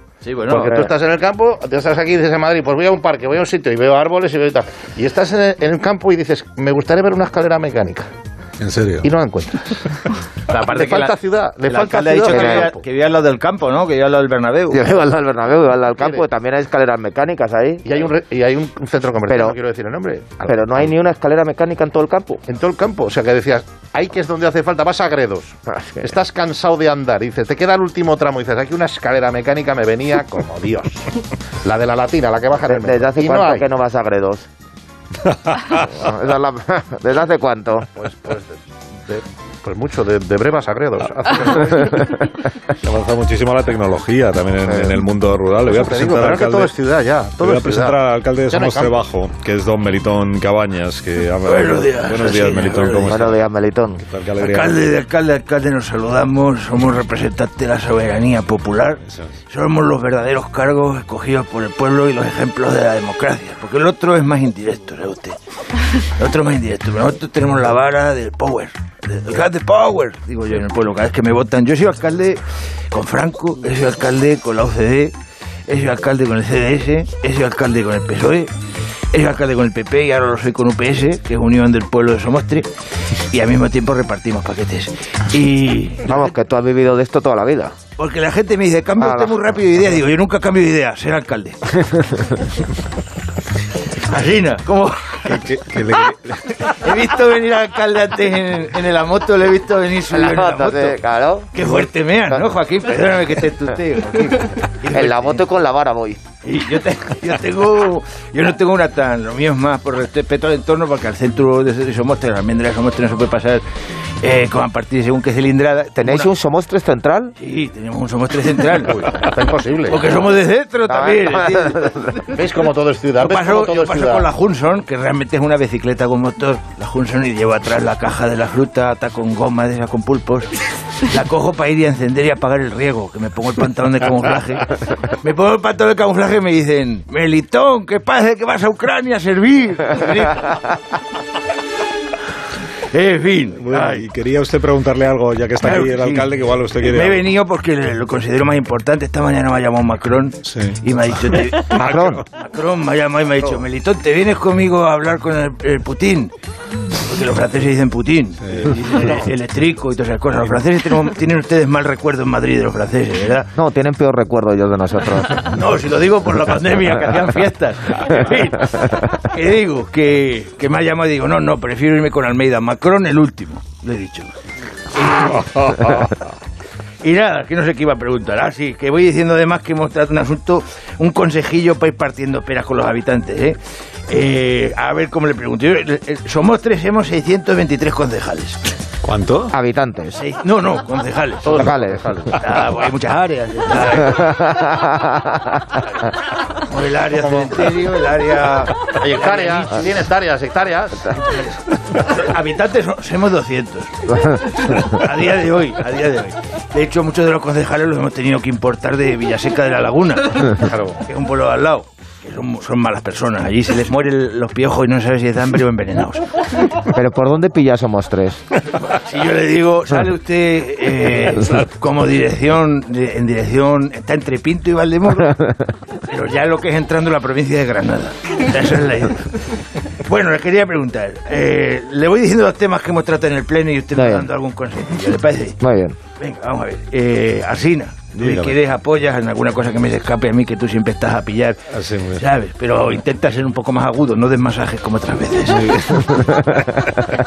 Sí, bueno. Porque tú estás en el campo, te estás aquí y dices en Madrid, pues voy a un parque, voy a un sitio y veo árboles y veo tal. Y estás en el, en el campo y dices, me gustaría ver una escalera mecánica. ¿En serio? Y no la encuentras. Aparte Le que falta la- ciudad, le el falta alcalde ha ciudad dicho en que el vivía- campo. que vive al lado del campo, ¿no? Que vive al lado del Bernabéu. Yo vivo al lado del Bernabéu, vivo al lado del campo, que también hay escaleras mecánicas ahí. Y hay un, re- y hay un centro comercial, Pero- no quiero decir el nombre. Pero no hay ni una escalera mecánica en todo el campo. En todo el campo, o sea que decías, ahí que es donde hace falta, vas a Gredos, Ah, estás cansado de andar, y dices, te queda el último tramo, y dices, aquí una escalera mecánica me venía como Dios. La de la latina, la que baja en el metro. ¿Desde hace Y cuánto hay. que no vas a Gredos? Esa es la- ¿Desde hace cuánto? Pues, De- pues mucho, de, de brevas a Gredos. Hace- Ha avanzado muchísimo la tecnología también en, en el mundo rural. Le voy a Por eso te presentar al digo, pero es que alcalde. todo es ciudad ya, Le todo voy a es presentar ciudad. al alcalde de Ya no hay Somos Bajo, que es don Melitón Cabañas. Que ha- Buenos días, Buenos días, sí, Melitón. ¿Cómo está? Buenos días, Melitón. Qué alegría. Alcalde, de alcalde, alcalde, nos saludamos. Somos representantes de la soberanía popular. Somos los verdaderos cargos escogidos por el pueblo y los ejemplos de la democracia. Porque el otro es más indirecto, ¿sabe usted? El otro es más indirecto. Pero nosotros tenemos la vara del power. El alcalde power, digo yo en el pueblo. Cada vez que me votan, yo soy alcalde con Franco, he sido alcalde con la OCDE, he sido alcalde con el CDS, he sido alcalde con el PSOE. Es E, alcalde con el PP y ahora lo soy con UPS, que es Unión del Pueblo de Somostre, y al mismo tiempo repartimos paquetes. Y Vamos, que tú has vivido de esto toda la vida. porque Ah, la gente me dice, cambia usted muy rápido de idea, digo, yo nunca cambio de idea, ser alcalde. Asina, ¿cómo? he visto venir al alcalde antes en, en la moto, le he visto venir subido en la moto. claro. Qué fuerte me han, ¿no, Joaquín? Perdóname que te tuteo. En la moto y con la vara voy. Y yo, te- yo tengo, yo no tengo una tan, lo mío es más por respeto al entorno, porque al centro de, de Somostre, la almendra de Somostre no se puede pasar eh, con a partir de según qué cilindrada. ¿Tenéis un Somostre central? Sí, tenemos un Somostre central. pues. Está imposible. Ah. Porque somos de centro también. ¿entiendes? ¿Veis cómo todo es ciudad? Yo ¿Ves Ah, paso, cómo todo yo es paso ciudad? con la Hunson, que realmente es una bicicleta con motor, la Hunson, y llevo atrás la caja de la fruta, ata con goma, de esa con pulpos. La cojo para ir y encender y apagar el riego, que me pongo el pantalón de camuflaje. Me pongo el pantalón de camuflaje y me dicen, Melitón, que pase que vas a Ucrania a servir. En fin. Bueno, y quería usted preguntarle algo, ya que está Claro aquí que el sí. alcalde, que igual usted quiere. Me he venido porque lo considero más importante. Esta mañana me ha llamado Macron y me ha dicho... te- Macron. Macron me ha llamado y me ha dicho, Melitón, ¿te vienes conmigo a hablar con el, el Putin? Porque los franceses dicen Putin, el, el estrico y todas esas cosas. Los franceses tenemos- tienen ustedes mal recuerdo en Madrid de los franceses, ¿verdad? No, tienen peor recuerdo ellos de nosotros. No, si lo digo por la pandemia, que hacían fiestas. En fin, que digo, que, que me ha llamado y digo, no, no, prefiero irme con Almeida. Macron el último, le he dicho. Y nada, que no sé qué iba a preguntar. Ah, sí, que voy diciendo además que hemos tratado un asunto, un consejillo para ir partiendo peras con los habitantes, ¿eh? Eh, a ver cómo le pregunto. Yo, eh, eh, somos tres, hemos 623 concejales. ¿Cuánto? Habitantes. Sí. No, no, concejales. Concejales. Ah, bueno, hay muchas áreas. Como el área cementerio, el área. Hay hectáreas, 100 hectáreas, hectáreas. Habitantes so- somos 200. A día de hoy, a día de hoy. De hecho, muchos de los concejales los hemos tenido que importar de Villaseca de la Laguna, que es un pueblo al lado. que Son, son malas personas. Allí se les mueren los piojos y no sabes si es de hambre o envenenados. Pero ¿por dónde pilla somos tres? Si yo le digo, sale usted eh, como dirección, de- en dirección, está entre Pinto y Valdemoro, pero ya lo que es entrando en la provincia de Granada. Esa es la idea. Bueno, le quería preguntar, eh, le voy diciendo los temas que hemos tratado en el pleno y usted me va Está bien. dando algún consejo. ¿Le parece? Muy bien. Venga, vamos a ver. Eh, Asina, tú me Dígame. quieres apoyas en alguna cosa que me se escape a mí que tú siempre estás a pillar, ¿sabes? Pero intenta ser un poco más agudo, no des masajes como otras veces.